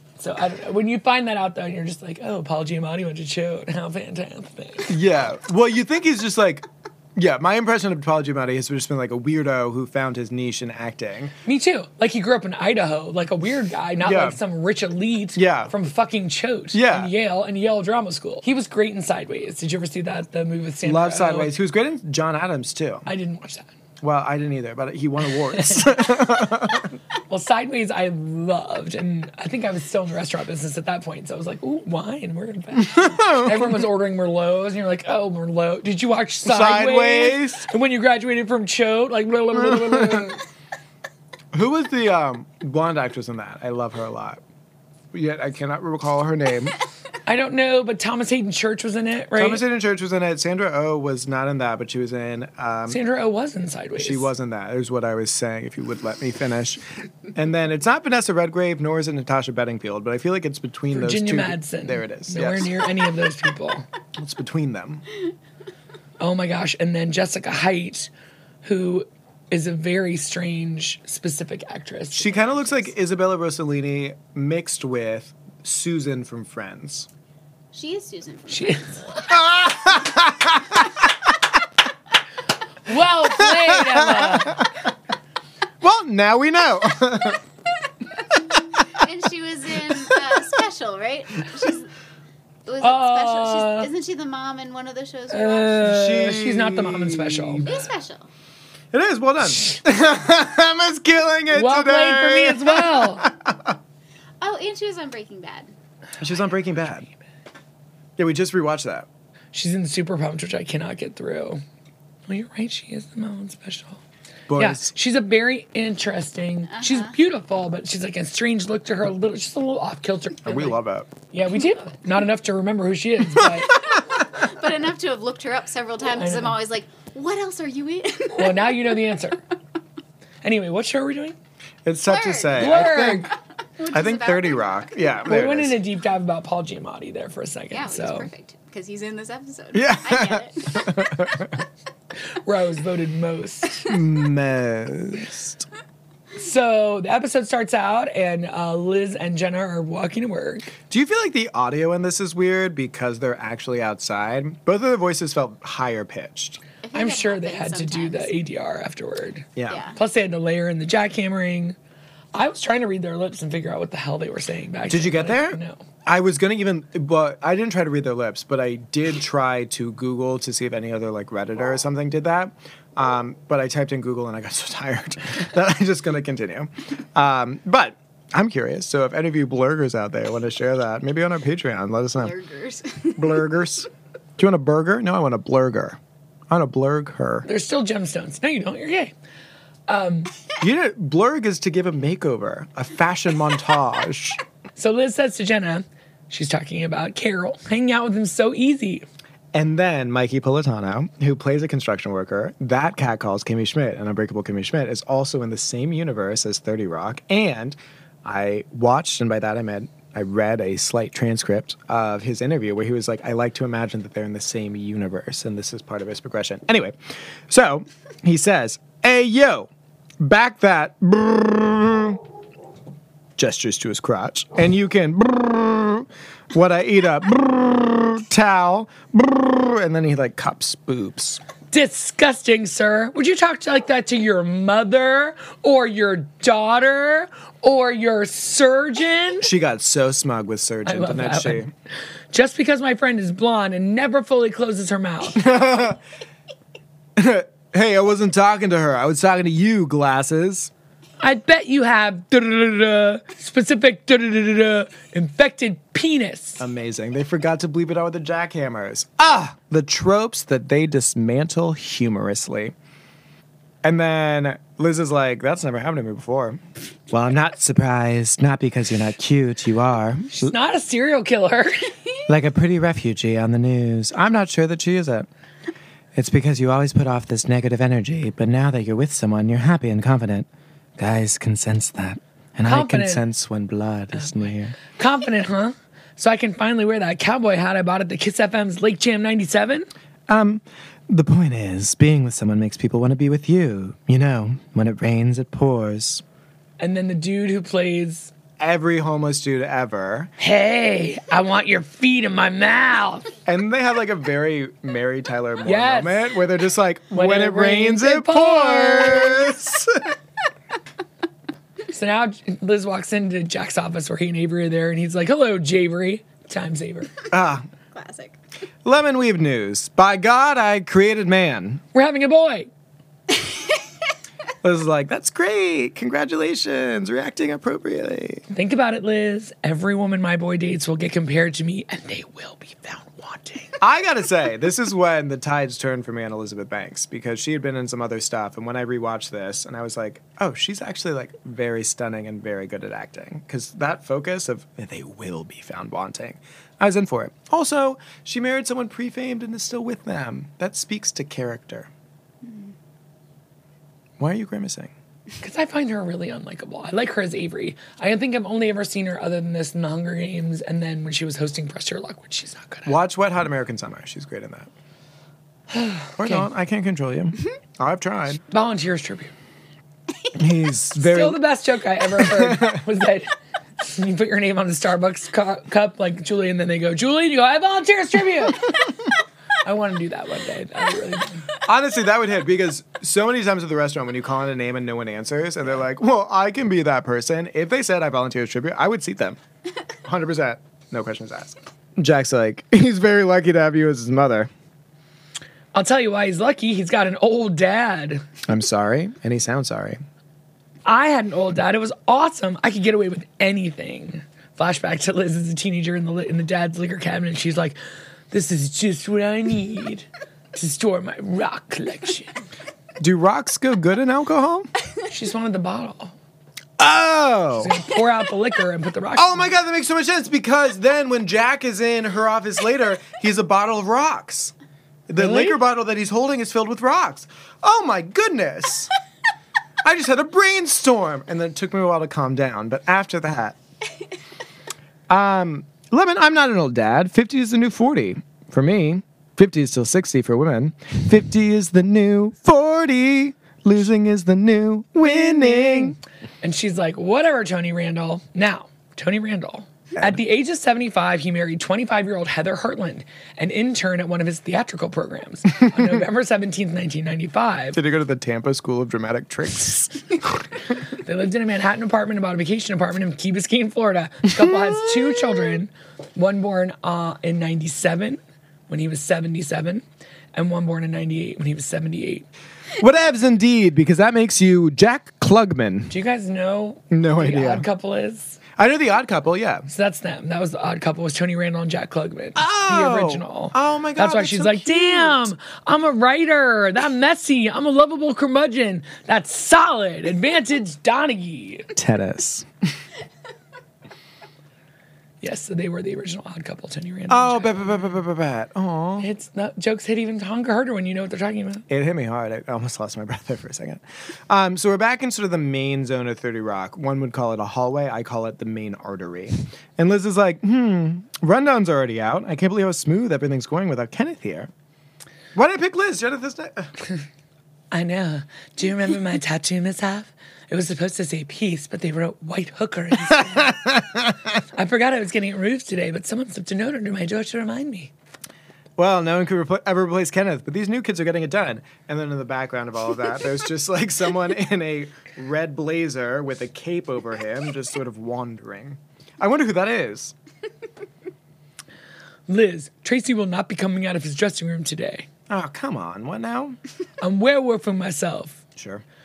So I don't know. when you find that out, though, you're just like, oh, Paul Giamatti went to Choate. How fantastic! Yeah. Well, you think he's just like yeah, my impression of Paul Giamatti has just been like a weirdo who found his niche in acting. Me too. Like he grew up in Idaho, like a weird guy, not Yeah. like some rich elite Yeah. from fucking Choate Yeah. and Yale and Yale Drama School. He was great in Sideways. Did you ever see that the movie with Sam? Love Crow? Sideways. He was great in John Adams too. I didn't watch that. Well, I didn't either, but he won awards. Well, Sideways I loved, and I think I was still in the restaurant business at that point, so I was like, "Ooh, wine, we're in fashion." Everyone was ordering Merlots, and you're like, "Oh, Merlot." Did you watch Sideways? Sideways. And when you graduated from Choate, like, blah, blah, blah, blah, blah. Who was the um, blonde actress in that? I love her a lot. Yet I cannot recall her name. I don't know, but Thomas Hayden Church was in it, right? Thomas Hayden Church was in it. Sandra O oh was not in that, but she was in. Um, Sandra oh was in Sideways. she was in that. Is what I was saying. If you would let me finish, and then it's not Vanessa Redgrave, nor is it Natasha Bedingfield, but I feel like it's between Virginia those two. Madsen. There it is. Nowhere Yes. near any of those people. It's between them. Oh my gosh. And then Jessica Height, who is a very strange, specific actress. She kind of looks like Isabella Rossellini mixed with Susan from Friends. She is Susan. From She- well played, Emma. Well, now we know. and she was in uh, Special, right? She's. Was Uh, it special? She's, isn't she the mom in one of the shows we watched? Uh, She- she's not the mom in special. It is special. it is. Well done. Emma's killing it Well played for today. me as well. Oh, and she was on Breaking Bad. She was on Breaking Bad. Yeah, we just rewatched that. She's in Super Pumped, which I cannot get through. Well, you're right. She is the mom in special. Boys. Yeah, she's a very interesting. She's Uh-huh. beautiful, but she's like a strange look to her. A little, just a little off kilter. And we love it. Yeah, we do. Not enough to remember who she is. But, But enough to have looked her up several times because I'm know. always like, what else are you in? well, now you know the answer. Anyway, what show are we doing? It's tough to Blurred. say. I Blurred. think I think about Thirty Thirty Rock. Yeah, We there went it in a is. deep dive about Paul Giamatti there for a second. yeah, so which is perfect because he's in this episode. Yeah. I get it. Rose voted most. Most. so the episode starts out, and uh, Liz and Jenna are walking to work. Do you feel like the audio in this is weird because they're actually outside? Both of their voices felt higher pitched. I feel like I'm that sure they had happens to do the sometimes. ADR afterward. Yeah. Yeah. Plus, they had to layer in the jackhammering. I was trying to read their lips and figure out what the hell they were saying back. Did then, you get but I- there? No. I was gonna even well, I didn't try to read their lips, but I did try to Google to see if any other like Redditor or something did that. Um, but I typed in Google and I got so tired that I'm just gonna continue. Um, but I'm curious, so if any of you blurgers out there want to share that, maybe on our Patreon, let us know. Burgers. Blurgers. Do you want a burger? No, I want a blurger. I want a blurger. There's still gemstones. No, you don't. You're gay. You know, blurg is to give a makeover, a fashion montage. So Liz says to Jenna, she's talking about Carol hanging out with him so easy. And then Mikey Politano, who plays a construction worker, that cat calls Kimmy Schmidt, and Unbreakable Kimmy Schmidt is also in the same universe as 30 Rock. And I watched, and by that I meant I read a slight transcript of his interview where he was like, I like to imagine that they're in the same universe, and this is part of his progression. Anyway, so he says, Hey, yo, back that gestures to his crotch, and you can brrr, what I eat up brrr, towel, brrr, and then he like cups boobs. Disgusting, sir. Would you talk to, like that to your mother or your daughter or your surgeon? She got so smug with surgeon, I love didn't that she? one. Just because my friend is blonde and never fully closes her mouth. Hey, I wasn't talking to her. I was talking to you, glasses. I bet you have da-da-da-da, specific da-da-da-da, infected penis. Amazing. They forgot to bleep it out with the jackhammers. Ah, the tropes that they dismantle humorously. And then Liz is like, "That's never happened to me before." Well, I'm not surprised. Not because you're not cute. You are. She's not a serial killer. like a pretty refugee on the news. I'm not sure that she is it. It's because you always put off this negative energy, but now that you're with someone, you're happy and confident. Guys can sense that. And I Confident. can sense when blood is near. Confident, huh? So I can finally wear that cowboy hat I bought at the Kiss FM's Lake Jam 97? The point is, being with someone makes people want to be with you. You know, when it rains, it pours. And then the dude who plays every homeless dude ever. Hey, I want your feet in my mouth. And they have like a very Mary Tyler Moore Yes. moment where they're just like, when, it, rains, it pours. So now Liz walks into Jack's office where he and Avery are there, and he's like, "Hello, Javery, time saver." Classic. Lemon Weave News. By God, I created man. We're having a boy. Liz is like, that's great. Congratulations. Reacting appropriately. Think about it, Liz. Every woman my boy dates will get compared to me, and they will be found wanting. I gotta say, this is when the tides turned for me on Elizabeth Banks because she had been in some other stuff. And when I rewatched this, and I was like, oh, she's actually like very stunning and very good at acting because that focus of they will be found wanting, I was in for it. Also, she married someone pre-famed and is still with them. That speaks to character. Why are you grimacing? Because I find her really unlikable. I like her as Avery. I think I've only ever seen her other than this in The Hunger Games, and then when she was hosting Press Your Luck, which she's not good at. Watch Wet Hot American Summer. She's great in that. Or Okay. not. I can't control you. I've tried. Volunteers tribute. He's very. Still the best joke I ever heard was that you put your name on the Starbucks cu- cup like Julie, and then they go, Julie, and you go, I volunteers tribute. I want to do that one day. That'd be really fun. Honestly, that would hit because so many times at the restaurant when you call in a name and no one answers, and they're like, "Well, I can be that person." If they said I volunteer as tribute, I would seat them, hundred percent, no questions asked. Jack's like, he's very lucky to have you as his mother. I'll tell you why he's lucky. He's got an old dad. I'm sorry, and he sounds sorry. I had an old dad. It was awesome. I could get away with anything. Flashback to Liz as a teenager in the li- in the dad's liquor cabinet. She's like, "This is just what I need to store my rock collection." Do rocks go good in alcohol? She just wanted the bottle. Oh. Pour out the liquor and put the rock. Oh my god, that makes so much sense because then when Jack is in her office later, he's a bottle of rocks. The Really? liquor bottle that he's holding is filled with rocks. Oh my goodness. I just had a brainstorm and then it took me a while to calm down, but after that. Um Lemon, I'm not an old dad. 50 is the new 40 for me. 50 is still 60 for women. 50 is the new 40. Losing is the new winning. And she's like, whatever, Tony Randall. Now, Tony Randall. At the age of 75, he married 25 year old Heather Hartland, an intern at one of his theatrical programs. On November 17th, 1995, Did he go to the Tampa School of Dramatic Tricks? they lived in a Manhattan apartment about a vacation apartment in Key Biscayne, Florida. The couple has two children, one born uh, in 97 when he was 77, and one born in 98 when he was 78. Whatevs indeed, because that makes you Jack Klugman. Do you guys know No who the idea. odd couple is? I know the odd couple, yeah. So that's them. That was the odd couple. Was Tony Randall and Jack Klugman, Oh! the original? Oh my God, That's why that's she's so like, cute. "Damn, I'm a writer. That messy. I'm a lovable curmudgeon. That's solid. Advantage Donaghy." Tennis. Yes, so they were the original odd couple. Tony Randall. Oh, and Jack. bat, bat, bat, bat, bat, bat, bat. Aw. it's the jokes hit even Tonga harder when you know what they're talking about. It hit me hard. I almost lost my breath there for a second. Um, so we're back in sort of the main zone of 30 Rock. One would call it a hallway. I call it the main artery. And Liz is like, hmm, rundown's already out. I can't believe how smooth everything's going without Kenneth here. Why did I pick Liz? Jennifer's not- I know. Do you remember my tattoo mishap? It was supposed to say peace, but they wrote white hooker instead. I forgot I was getting it roofed today, but someone slipped a note under my door to remind me. Well, no one could repl- ever replace Kenneth, but these new kids are getting it done. And then in the background of all of that, there's just like someone in a red blazer with a cape over him, just sort of wandering. I wonder who that is. Liz, Tracy will not be coming out of his dressing room today. Oh, come on. What now? I'm werewolfing myself. Sure.